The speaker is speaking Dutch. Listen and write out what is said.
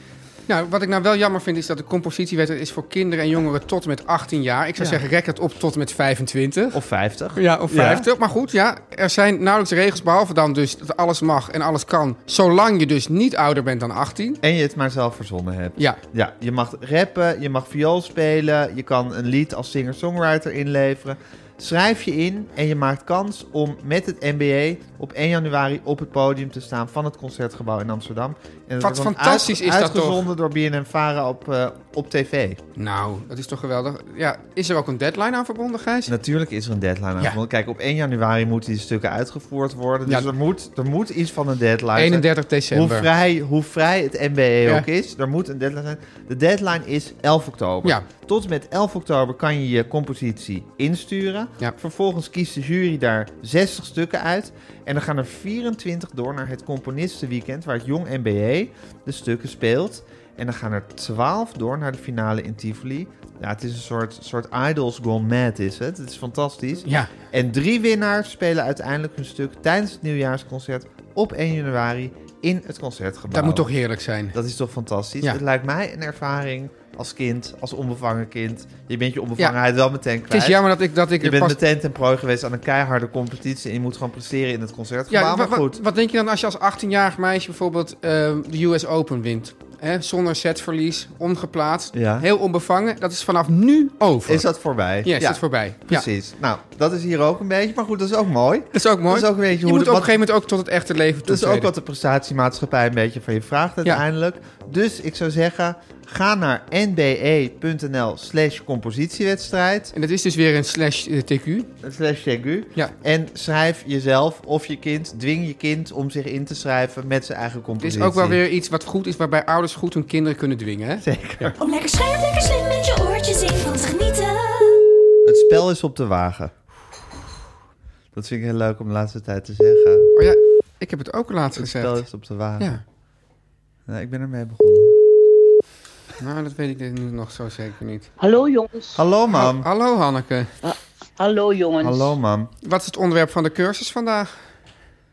Nou, wat ik nou wel jammer vind, is dat de compositiewedstrijd is voor kinderen en jongeren tot en met 18 jaar. Ik zou zeggen, rek het op tot en met 25. Of 50. Ja, of Ja. 50. Maar goed, ja, er zijn nauwelijks regels, behalve dan dus dat alles mag en alles kan. Zolang je dus niet ouder bent dan 18. En je het maar zelf verzonnen hebt. Ja. Ja, je mag rappen, je mag viool spelen, je kan een lied als singer-songwriter inleveren. Schrijf je in en je maakt kans om met het NBA op 1 januari op het podium te staan van het Concertgebouw in Amsterdam. En dat Wat wordt fantastisch is dat toch? Uitgezonden door BNM Vara op, eh, op tv. Nou, dat is toch geweldig. Ja, is er ook een deadline aan verbonden, Gijs? Natuurlijk is er een deadline aan. Ja. Want kijk, op 1 januari moeten die stukken uitgevoerd worden. Dus Ja. er, moet, er moet iets van een deadline zijn. 31 Hoe december. vrij, hoe vrij het NBA Ja. ook is, er moet een deadline zijn. De deadline is 11 oktober. Ja. Tot en met 11 oktober kan je je compositie insturen. Ja. Vervolgens kiest de jury daar 60 stukken uit. En dan gaan er 24 door naar het componistenweekend, waar het Jong NBA de stukken speelt. En dan gaan er 12 door naar de finale in Tivoli. Ja, het is een soort, soort Idols Gone Mad is het. Het is fantastisch. Ja. En drie winnaars spelen uiteindelijk hun stuk tijdens het nieuwjaarsconcert op 1 januari in het concertgebouw. Dat moet toch heerlijk zijn. Nou. Dat is toch fantastisch? Ja. Het lijkt mij een ervaring als kind, als onbevangen kind. Je bent je onbevangenheid wel meteen kwijt. Het is jammer dat ik, dat ik Je er bent pas... meteen ten prooi geweest aan een keiharde competitie en je moet gewoon presteren in het Ja, concertgebouw. wa- maar wa- goed, Wat denk je dan als je als 18-jarig meisje bijvoorbeeld eh, de US Open wint? Hè? Zonder setverlies, ongeplaatst, Ja. heel onbevangen. Dat is vanaf nu over. is dat voorbij? Ja, is dat voorbij. Ja. Precies. Nou, dat is hier ook een beetje, maar goed, dat is ook mooi. Dat is ook mooi. Dat is ook een beetje je hoe moet de- op een wat- gegeven moment ook tot het echte leven toe. Dat is ook wat de prestatiemaatschappij een beetje van je vraagt uiteindelijk. Dus ik zou zeggen, ga naar nbe.nl slash compositiewedstrijd, En dat is dus weer een slash eh, TQ. slash Jegu. Ja. En schrijf jezelf of je kind, dwing je kind om zich in te schrijven met zijn eigen Het is compositie. ook wel weer iets wat goed is, waarbij ouders goed hun kinderen kunnen dwingen. Hè? Zeker. Om lekker scherp, lekker slim met je oortjes in van te genieten. Het spel is op de wagen. Dat vind ik heel leuk om de laatste tijd te zeggen. Maar Oh ja, ik heb het ook laatst Het spel gezegd. is op de wagen. Ja, Nou, ik ben ermee begonnen. nou dat weet ik nu nog zo zeker niet. Hallo jongens. Hallo mam. Hallo Hanneke. Hallo jongens. Hallo mam. Wat is het onderwerp van de cursus vandaag?